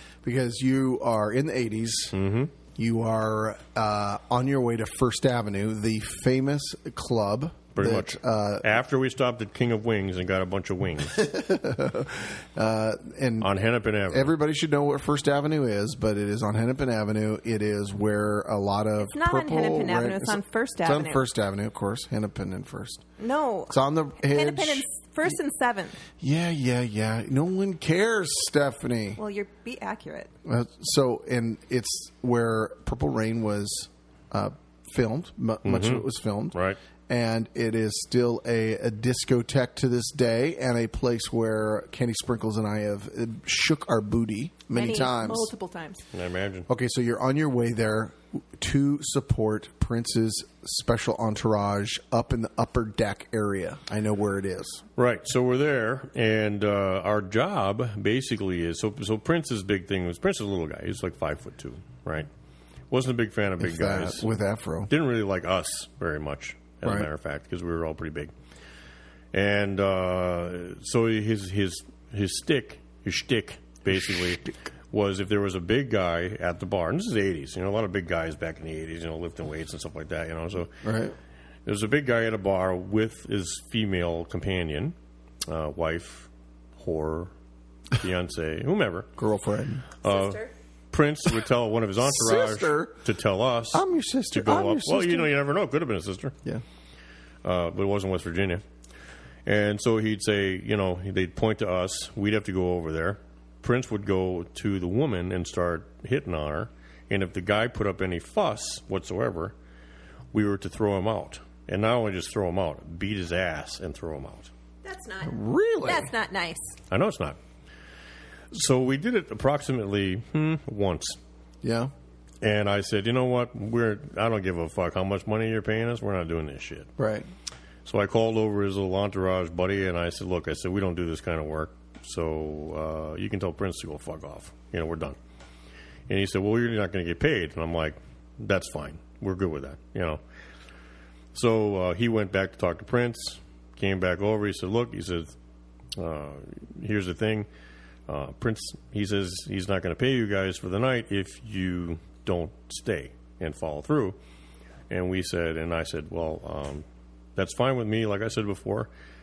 because you are in the 80s. Mm-hmm. You are uh, on your way to First Avenue, the famous club. Pretty that, much. After we stopped at King of Wings and got a bunch of wings Uh, and on Hennepin Avenue. everybody should know what First Avenue is, but it is on Hennepin Avenue. It is where a lot of It's not on purple Hennepin Avenue, rain- it's on First it's on Avenue. First Avenue, of course. Hennepin and First. No. It's on the hedge. Independence first and seventh. Yeah, yeah, yeah. No one cares, Stephanie. Well, you're be accurate. Uh, so, and it's where Purple Rain was uh, filmed. Mu Much of it was filmed, Right. And it is still a, a discotheque to this day, and a place where Candy Sprinkles and I have uh, shook our booty many, times. multiple times. I imagine. Okay, so you're on your way there to support Prince's special entourage up in the upper deck area. I know where it is. Right. So we're there, and uh, our job basically is so. So Prince's big thing was Prince is a little guy. He's like five foot two, right? Wasn't a big fan of big That- guys with Afro. didn't really like us very much, as Right. a matter of fact, because we were all pretty big. And uh, so his his his stick, his shtick, basically, was if there was a big guy at the bar. And this is the '80s, you know, a lot of big guys back in the '80s, you know, lifting weights and stuff like that, you know. So Right. there's a big guy at a bar with his female companion, uh, wife, whore, fiance, whomever. Girlfriend. Sister. Prince would tell one of his entourage Sister? to tell us. I'm your sister. To go I'm up. your Well, you sister. know, you never know. Could have been a sister, Yeah. uh, but it wasn't West Virginia. And so he'd say, you know, they'd point to us. We'd have to go over there. Prince would go to the woman and start hitting on her. And if the guy put up any fuss whatsoever, we were to throw him out. And not only just throw him out, beat his ass and throw him out. That's not. Really? That's not nice. I know it's not. So we did it approximately hmm, once. yeah. And I said, you know what? We're I don't give a fuck how much money you're paying us. We're not doing this shit. Right. So I called over his little entourage buddy, and I said, look, I said we don't do this kind of work. So uh, you can tell Prince to go fuck off. You know, we're done. And he said, well, you're not going to get paid. And I'm like, that's fine. We're good with that. You know. So uh, he went back to talk to Prince. Came back over. He said, look, he said, uh, here's the thing. Uh, Prince, he says he's not going to pay you guys for the night if you don't stay and follow through. And we said, and I said, well, um, that's fine with me. Like I said before,